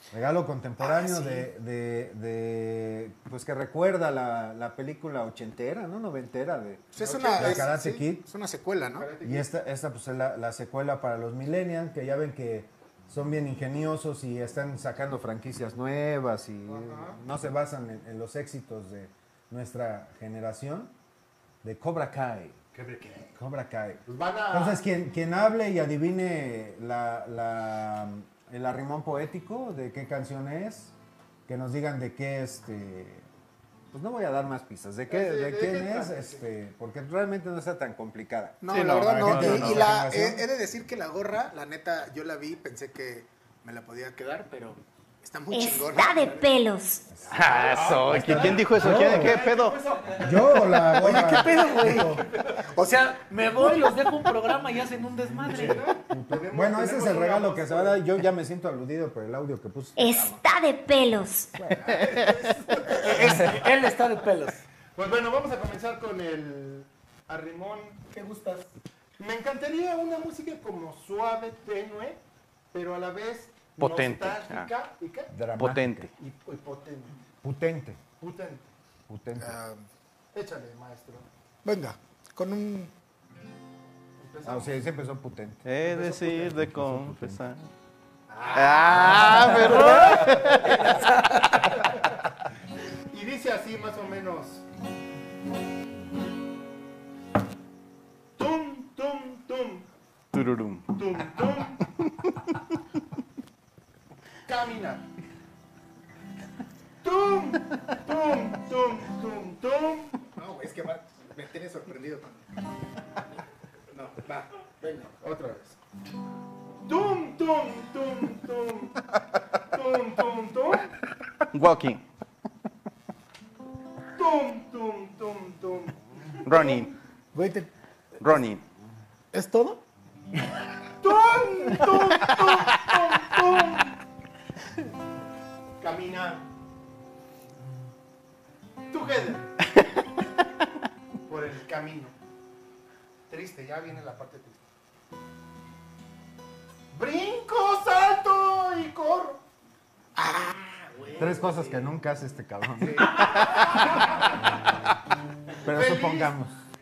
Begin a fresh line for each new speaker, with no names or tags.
Regalo contemporáneo
Ah,
de, de- de, Pues que recuerda la, la película ochentera, ¿no? Noventera de.
Pues es una,
De Karate Kid.
secuela, ¿no?
Y esta, esta pues es la, la secuela para los millennials, que ya ven que son bien ingeniosos y están sacando franquicias nuevas y
Ajá.
no se basan en, en los éxitos de nuestra generación, de Cobra Kai.
¿Qué de qué?
Cobra Kai.
Pues van a...
Entonces, quien, quien hable y adivine la, la- el arrimón poético de qué canción es, que nos digan de qué este. Pues no voy a dar más pistas, de qué,
Sí,
de
de
quién
qué
es,
trata,
este, porque realmente no está tan complicada.
No,
Sí,
la
no, para
verdad no.
que
Y-
entiendan
y
la
la,
generación.
he, he de decir que la gorra, la neta, yo la vi, pensé que me la podía quedar, pero está muy chingona.
Está de pelos.
Ah, eso. ¿Qui- ¿Quién dijo eso?
Oh.
¿Quién? ¿Qué pedo?
Yo o la gorra.
O sea, me voy, los dejo un programa y hacen un desmadre.
Tenemos-
Bueno, ese es
tenemos
el
una
regalo
voz
que se va a dar. Yo ya me siento aludido por el audio que puse.
Está de pelos.
Es- él está de pelos.
Pues bueno, vamos a comenzar con el arrimón.
¿Qué gustas?
Me encantaría una música como suave, tenue, pero a la vez
Potente.
Ah.
nostálgica y qué?
Dramática.
Potente.
Y, y potente.
Potente. Ah,
Potente.
Potente.
Ah,
Échale, maestro.
venga, con un.
Ah, o
Empezamos.
sea, ese empezó potente.
He de decir de confesar. Ah, perdón.
Y dice así más o menos. Tum, tum, tum,
Tururum.
tum, tum. Camina. Tum, tum, tum, tum, tum.
No, es que va, me tiene sorprendido. No, va, venga.
Otra vez. Tum, tum, tum, tum. Tum, tum, tum.
Walking.
Tum, tum, tum, tum.
Running.
Güey, te-
Running.
¿es todo?
Tum, tum, tum, tum, tum. Camina. Together. Por el camino. Triste, ya viene la parte triste. Brinco, salto y corro.
Tres cosas que nunca hace este cabrón. Pero
Feliz.
supongamos.